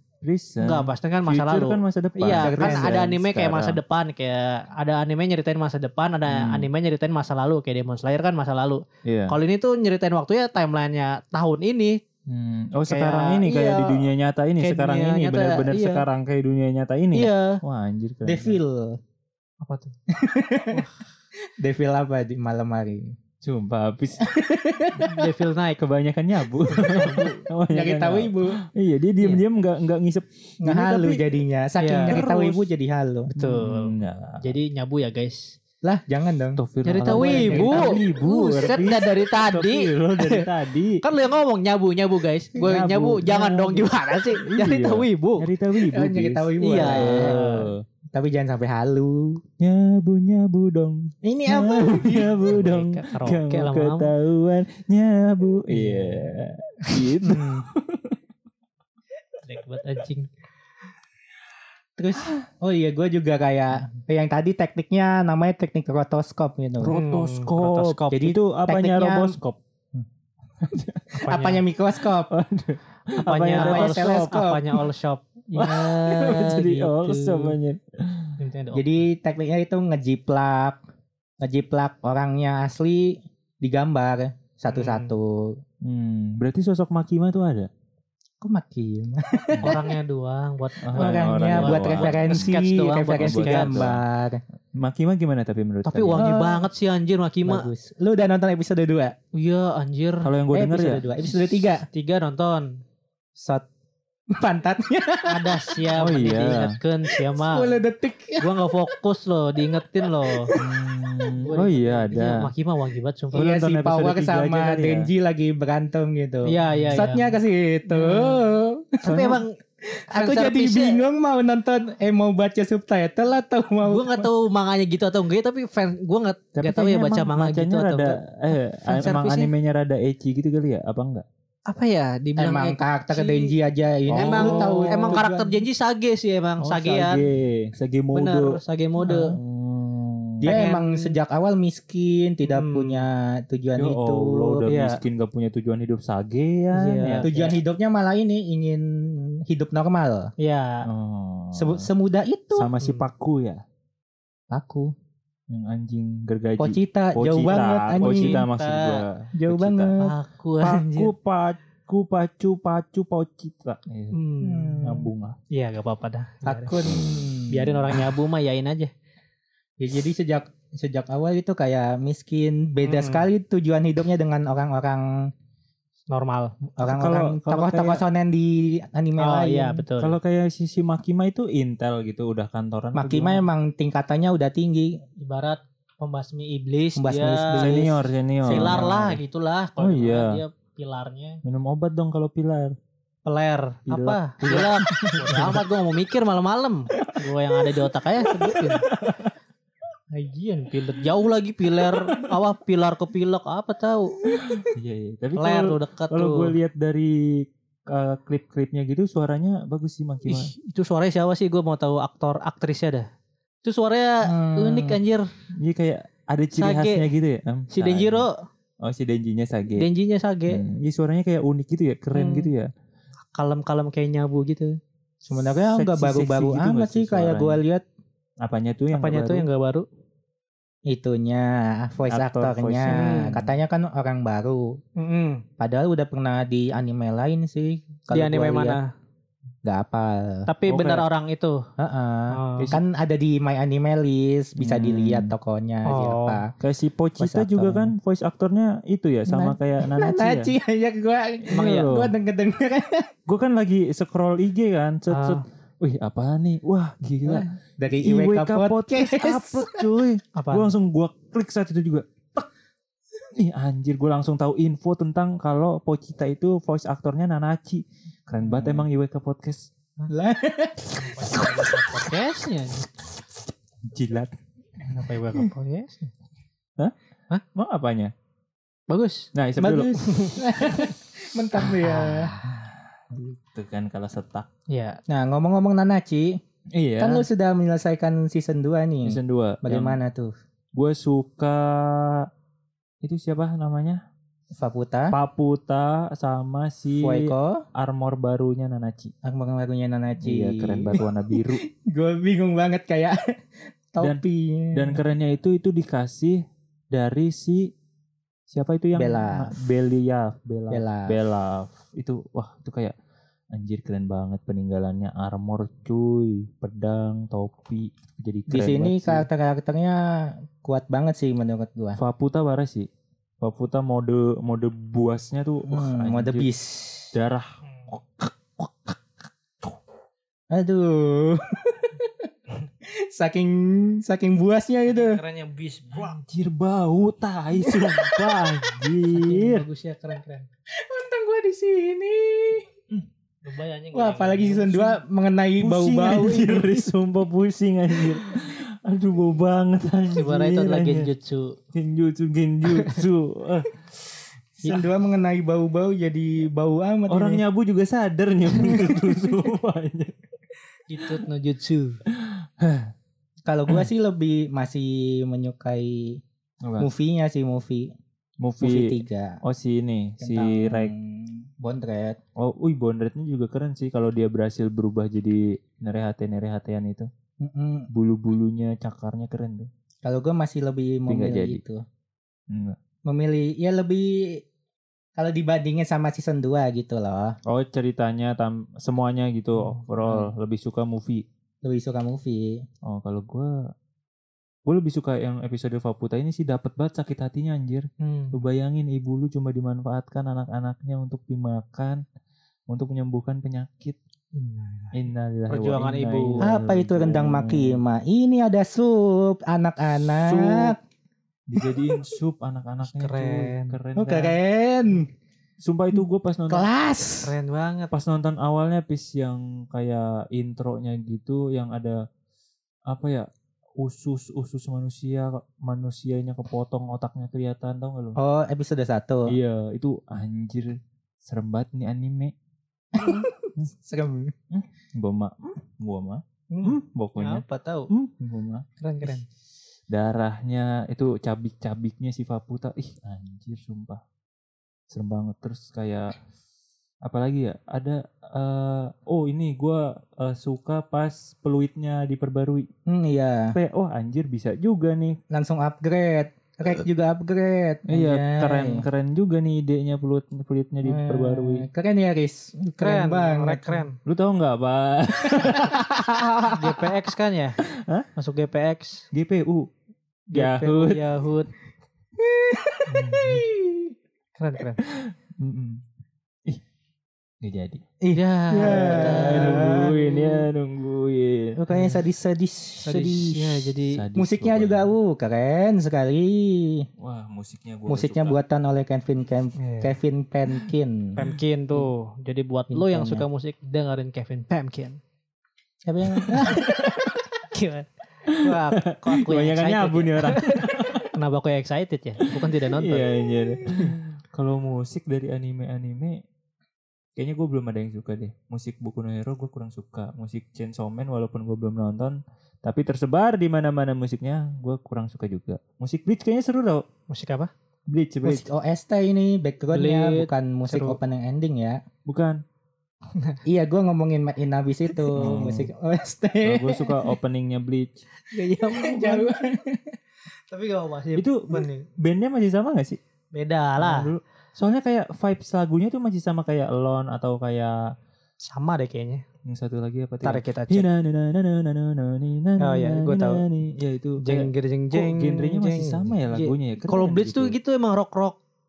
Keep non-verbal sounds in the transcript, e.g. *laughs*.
Prison. enggak pasti kan masa Future lalu kan masa depan. iya kan Present ada anime kayak masa depan kayak ada anime nyeritain masa depan ada Hmm. anime nyeritain masa lalu kayak Demon Slayer kan masa lalu Iya. kalau ini tuh nyeritain waktunya timelinenya tahun ini Hmm. Oh Kayak- sekarang ini kayak iya. di dunia nyata ini Kayak sekarang dunia ini nyata, benar-benar iya. sekarang kayak dunia nyata ini. ya? iya Wah anjir keren. Devil. apa *laughs* tuh Devil apa di malam hari? Sumpah habis *laughs* Devil Night kebanyakan *laughs* nyabu. Kebanyakan Nyari tahu nyabu. ibu. Iya, dia diam-diam enggak enggak ngisep. Nggak Ini halu tapi- jadinya. Saking Iya. nyari tahu Terus. ibu jadi halu. betul Hmm, ya. jadi nyabu ya guys ya, Lah jangan dong. nyari tahu ibu ibu. buset dah dari tadi lo dari tadi. Kan lu yang ngomong nyabu nyabu guys. Gue Nyabu, nyabu, jangan nyabu. dong gimana sih? Jadi Iya. tahu ibu. Nyari tahu ibu. Oh, nyari Bis. tahu ibu. Iya. Eh, Tapi jangan sampai halu. Iya. Nyabu nyabu dong. Ini apa? Nyabu nyabu dong. Mereka Karaoke Kamu lama-lama. ketahuan nyabu. Iya. Gitu. Hmm. Jelek banget anjing. Terus oh iya gue juga kayak yang tadi tekniknya namanya teknik rotoskop Hmm, gitu. Rotoskop. Rotoskop. Jadi itu apanya tekniknya- roboskop? Apanya Oh. mikroskop? apanya apanya all teleskop? shop, apanya all *laughs* shop. Ya, *laughs* Jadi gitu. oh, awesome anjir. Jadi Jadi tekniknya itu ngejiplak, ngejiplak orangnya asli digambar satu-satu. Hmm. Hmm, berarti sosok Makima tuh ada. Kok makin? *laughs* orangnya doang buat Orangnya orang buat doang. referensi, Sketch doang, buat referensi sketch doang. gambar. Makima gimana tapi menurut tapi kalian? wangi Eh. banget sih anjir Makima Bagus. Lu udah nonton episode 2? iya anjir Kalau yang gue Eh, denger ya. episode 2, episode *laughs* 3. tiga nonton Shot *laughs* pantatnya ada siap Oh, oh, iya. diingetkan siapa 10 detik. gua nggak fokus loh diingetin loh Hmm, oh iya Iya, ada. Makima wangi banget sumpah Lu Iya nonton si episode Power tiga aja kali sama ya? Denji lagi berantem gitu. Iya iya. Shotnya iya. ke situ. Tapi emang Aku jadi bingung mau nonton eh mau baca subtitle atau mau Gue nggak tahu manganya gitu atau enggak ya, tapi fan gue nggak Tapi nggak tahu ya kayaknya baca emang manga gitu bacanya atau rada, enggak. eh, Fanservice-nya. emang animenya rada ecchi gitu kali ya? Apa enggak? Apa ya dibilang emang ek- karakter si- Denji aja ini. Oh. emang tahu emang tujuan. karakter Genji Sage sih emang Sagean. Sage, Sage Iya. Modo. Bener Sage mode. Hmm. Dia pengen- emang sejak awal miskin, tidak Hmm. punya tujuan Ya itu. Allah, udah iya. miskin gak punya tujuan hidup sagean Iya. ya. Tujuan hidupnya malah ini ingin hidup normal. Ya. Oh. Se- semudah itu. sama si Hmm. Paku ya, Aku yang anjing gergaji. Pocita, Pocita, jauh banget anjing. Pocita maksud gua. Jauh Pocita. banget. Aku Paku, anjir. paku, pacu, pacu, pocita. Iya. Hmm. Nyambung lah. Iya gak apa-apa dah. Biarin. Akun. Hmm. Biarin orang nyabu mah yain aja. Ya, jadi sejak sejak awal itu kayak miskin, beda Hmm. sekali tujuan hidupnya dengan orang-orang Normal. Kalau- orang-orang kalau tokoh-tokoh kayak- shonen di anime Oh lain. iya betul. Kalau kayak sisi Makima itu Intel gitu, udah kantoran. apa Makima gimana? emang tingkatannya udah tinggi. Ibarat pembasmi iblis Pembasmi dia iblis. senior, senior. pilar lah gitulah. Kalau Oh, di manga iya. Dia pilarnya Minum obat dong kalau *laughs* pilar. peler Pilek. apa pilek Bodo amat gue mau mikir malam-malam gue yang ada di otak aja sebutin Lagian pilar jauh lagi pilar apa pilar ke pilek apa tahu Iya, iya. Tapi peler kalau tuh dekat kalau tuh gue lihat dari uh, klip-klipnya gitu suaranya bagus sih Makima. Ih, itu suaranya siapa sih gue mau tahu aktor aktrisnya dah itu suaranya Hmm. unik Hmm. anjir Iya kayak ada ciri Sage. khasnya gitu ya. Em, si Sage. Denjiro Oh si Denjinya Sage. Denjinya sage Hmm, iya, suaranya kayak unik gitu ya, keren Hmm. gitu ya. kalem-kalem kayak nyabu gitu Sebenarnya Seksi-seksi nggak baru-baru gitu amat nggak sih sih kayak suaranya? gua lihat Apanya tuh yang apanya tuh yang gak baru itunya voice Aktor, aktornya. voice-nya. Katanya kan orang baru. Padahal udah pernah di anime lain sih. di anime mana Gak apa. tapi Oh, benar kayak- orang itu Oh. Kan ada di My Anime List bisa Hmm. dilihat tokonya Oh. siapa. Kayak si Pochita Voice juga actor. kan voice aktornya itu ya sama kayak Nanachi. ya? Nanachi *laughs* aja gua Emang Iya iya? loh. gua denger-denger Gue kan lagi scroll IG kan, set Ah. set. Wih, apa nih? Wah, gila. dari IWK IWK Podcast Podcast. upload cuy. apa Gue langsung gua klik saat itu juga. Tek. Ih anjir, gue langsung tahu info tentang kalau Pochita itu voice aktornya Nanachi. Keren banget emang IWK Podcast. Lah, podcastnya Jilat. kenapa ya gak podcastnya Mau apanya? bagus Nah, isep dulu. Bagus. *laughs* Mentah tuh ya. Itu kan kalau setak. ya Nah, ngomong-ngomong Nanachi, Iya. kan lu sudah menyelesaikan season 2 nih. season 2. Bagaimana tuh? Gue suka itu siapa namanya? Faputa, Paputa sama si Fueiko, armor barunya Nanachi. akmang lagunya Nanachi. Iya, keren *laughs* banget warna biru. Gue bingung banget kayak *laughs* topi. *laughs* Dan kerennya itu itu dikasih dari si siapa itu yang Belaf. Beliaf, Belaf. Belaf. Belaf. Itu wah itu kayak anjir keren banget peninggalannya armor cuy, pedang, topi. Jadi keren di sini banget sih. karakter-karakternya kuat banget sih menurut gua. Faputa parah sih. Faputa mode mode buasnya tuh wah, Hmm, mode anjir. bis. darah. *laughs* Aduh. saking saking buasnya itu. kerennya bis Anjir bau tai sumpah anjir. bagusnya keren keren Untung gua di sini. Hmm. Bayangin Wah, apalagi season 2 mengenai bau-bau anjir, ini. sumpah pusing anjir. Aduh bau banget anjir. Sebenarnya itu adalah anjir. genjutsu Genjutsu, genjutsu. Eh, Season 2 mengenai bau-bau jadi bau amat Orang ini. nyabu juga sadar nyabu itu semuanya. Jutut no jutsu Kalau *clears throat* gua sih lebih masih menyukai movie-nya sih movie. Movie Movie. 3. Oh si ini, si Raik. Bondret. Oh, uy Bondretnya juga keren sih kalau dia berhasil berubah jadi nerehate-nerehatean itu. Mm-mm. Bulu-bulunya, cakarnya keren tuh. Kalau gue masih Tapi lebih nggak memilih jadi. itu. Enggak. Memilih ya lebih kalau dibandingin sama season 2 gitu loh. Oh ceritanya tam semuanya gitu Hmm. overall lebih suka movie. Lebih suka movie. Oh kalau gua gue lebih suka yang episode Faputa ini sih dapat banget sakit hatinya anjir. Hmm. Lu bayangin ibu lu cuma dimanfaatkan anak-anaknya untuk dimakan untuk menyembuhkan penyakit. Iya, Innalillahi wa Perjuangan inna ibu. ilaihi Apa itu rendang raji'un. makima? Ini ada sup anak-anak. Dijadiin sup anak-anaknya cuy. Keren. Keren. Oh, dah. keren. Sumpah itu gue pas nonton Kelas. Keren banget. pas nonton awalnya pis yang kayak intronya gitu yang ada apa ya usus usus manusia manusianya kepotong otaknya kelihatan tau gak lu Oh, episode 1. iya itu anjir serem banget nih anime Serem. gua mah gua mah Hmm, pokoknya Apa tahu? Hmm, gua mah Keren keren. darahnya itu cabik-cabiknya si Faputa ih anjir sumpah serem banget terus kayak apalagi ya ada eh, oh ini gua eh, suka pas peluitnya diperbarui Hmm, iya. kayak oh anjir bisa juga nih Langsung upgrade. Rek juga upgrade. iya Anjay. keren keren juga nih idenya peluit peluitnya Eh, diperbarui Keren ya, Riz. Keren, Keren banget. Rek keren. lu tau nggak *laughs* pak GPX kan ya? Hah? Masuk GPX. GPU GPU, Yahoo Yahoo. *laughs* Keren keren. Mm-mm. ih nggak jadi Iya. Ya. betul. nungguin ya nungguin Bukannya sadis-sadis. Sadis. Iya, jadi Sadis Musiknya pokoknya. juga uh keren sekali. Wah musiknya gua Musiknya suka. buatan oleh Kevin Kem- Iya. Kevin Penkin. Pemkin Hmm. tuh. Jadi buat lo yang Pemkin, suka musik dengerin Kevin Pemkin. Siapa yang *laughs* Gimana? Wah, kok aku yang Kebanyakan excited nyabu ya? nih orang. *laughs* Kenapa aku yang excited ya? Bukan tidak nonton. Iya iya. Kalau musik dari anime-anime kayaknya gue belum ada yang suka deh. Musik Boku no Hero gue kurang suka. Musik Chainsaw Man walaupun gue belum nonton tapi tersebar di mana-mana musiknya gue kurang suka juga. Musik Bleach kayaknya seru tau. Musik apa? Bleach, Bleach. musik OST ini backgroundnya Belit. bukan musik Seru. opening ending ya. Bukan. Iya, gue ngomongin Mad in Abyss *laughs* itu Hmm. Oh. musik OST. gue suka openingnya Bleach. *laughs* Jauh. Tapi gak mau masih Itu bandnya masih sama gak sih? Beda lah. Dulu. Soalnya kayak vibes lagunya tuh masih sama kayak Alone atau kayak Sama deh kayaknya. yang satu lagi apa? Ntar kita cek. Oh Oh, iya, gua tahu. Ya itu. kayak- Jeng jeng jeng Kok jeng. Iya. genrenya masih sama ya lagunya ya? Keren Kalau ya Blitz tuh gitu. gitu emang rock rock.